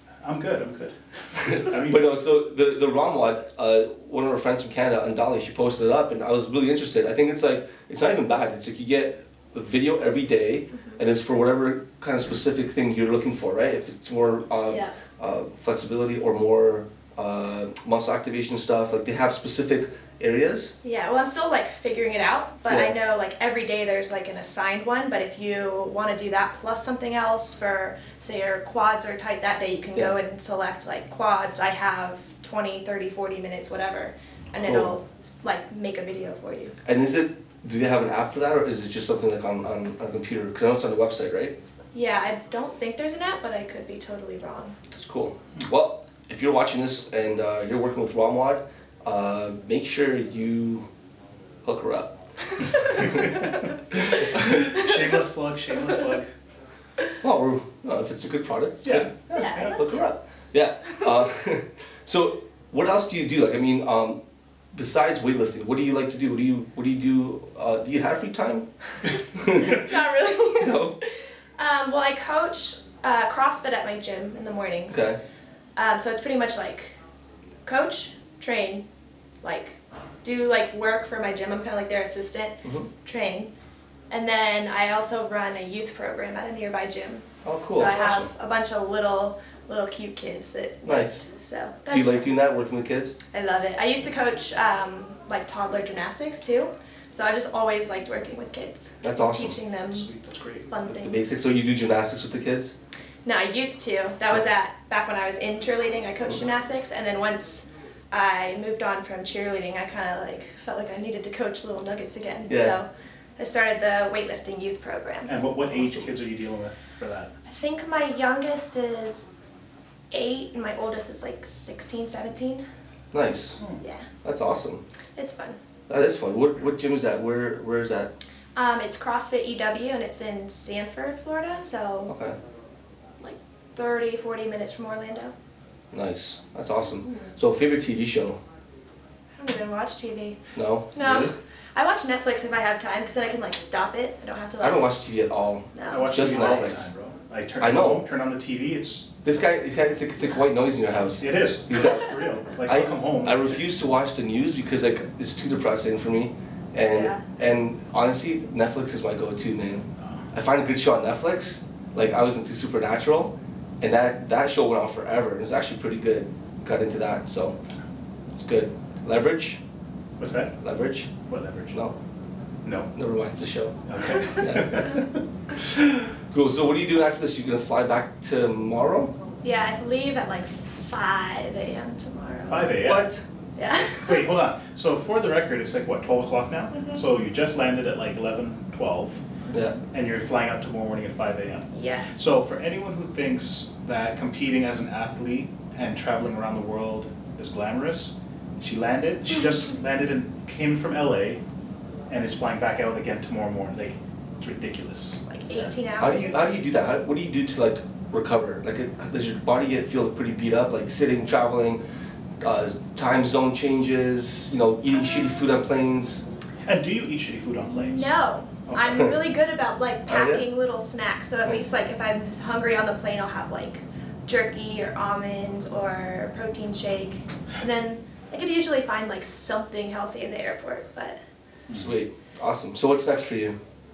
I, I'm good. I'm good. I mean, But no, so the the ROMWOD, uh, one of our friends from Canada, Andali, she posted it up, and I was really interested. I think it's like it's not even bad. It's like you get a video every day, and it's for whatever kind of specific thing you're looking for, right? If it's more uh, Yeah. uh, flexibility or more uh, muscle activation stuff, like they have specific areas. Yeah, well, I'm still like figuring it out, but I know like every day there's like an assigned one. But if you want to do that plus something else for, say, your quads are tight that day, you can go and select like quads. I have 20, 30, 40 minutes, whatever, and Cool. it'll like make a video for you. And is it? Do they have an app for that, or is it just something like on on, on a computer? Because I know it's on the website, right? Yeah, I don't think there's an app, but I could be totally wrong. That's cool. Well, if you're watching this and uh, you're working with ROMWOD, uh, make sure you hook her up. shameless plug, shameless plug. Well, we're, uh, if it's a good product, it's Yeah. good. Yeah, I hook her up. Yeah. Uh, so, what else do you do? Like, I mean, um, besides weightlifting, what do you like to do? What do you What do you do? Uh, do you have free time? Not really. no. Um, well, I coach uh, CrossFit at my gym in the mornings. Okay. Um, so it's pretty much like coach, train, like do like work for my gym. I'm kind of like their assistant, Mhm. train, and then I also run a youth program at a nearby gym. Oh, cool. so I Awesome. have a bunch of little little cute kids that Nice. So Do you that's like doing that, working with kids? I love it. I used to coach um, like toddler gymnastics too, so I just always liked working with kids, That's awesome. teaching them Sweet, that's great. fun The things. basics. So you do gymnastics with the kids? No, I used to. That was at back when I was in cheerleading. I coached gymnastics, and then once I moved on from cheerleading, I kind of like felt like I needed to coach little nuggets again. Yeah. So I started the weightlifting youth program. And what, what age kids are you dealing with for that? I think my youngest is eight, and my oldest is like 16, 17. Nice. Yeah, That's awesome. it's fun. That is fun. What What gym is that? Where Where is that? Um, it's CrossFit EW, and it's in Sanford, Florida. So Okay. 30, 40 minutes from Orlando. Nice. That's awesome. So favorite TV show? I don't even watch TV. No. No. Really? I watch Netflix if I have time, because then I can like stop it. I don't have to like. I don't watch TV at all. No. I watch Just TV all the Netflix. time, bro. I turn I know. turn on the TV. It's This guy, it's like, it's like, it's like white noise in your house. it is. He's It's for real. Like I, I come home. I refuse to watch the news because like it's too depressing for me, and Yeah. and honestly, Netflix is my go-to man. I find a good show on Netflix. Like I was into Supernatural, and that that show went on forever. It was actually pretty good. Got into that, so it's good. Leverage, What's that? leverage. What leverage? No, No. never mind. It's a show. Okay. Yeah. cool. So what are you doing after this? You're gonna fly back tomorrow? Yeah, I leave at like 5 a.m. tomorrow. 5 a.m. What? Yeah. Wait, hold on. So for the record, it's like what 12 o'clock now. Mhm. So you just landed at like 11, 12, Yeah. and you're flying out tomorrow morning at 5 a.m. yes. So for anyone who thinks that competing as an athlete and traveling around the world is glamorous, she landed. She just landed and came from LA, and is flying back out again tomorrow morning. Like it's ridiculous. like 18 How hours. do you how do you do that? How, what do you do to like recover? Like, it, does your body get feel pretty beat up? Like sitting, traveling, uh, time zone changes. You know, eating shitty food on planes. And do you eat shitty food on planes? No. I'm really good about like Oh, packing little snacks. So at least like if I'm just hungry on the plane, I'll have like jerky or almonds or a protein shake. And then I could usually find like something healthy in the airport. But Sweet, awesome. So what's next for you?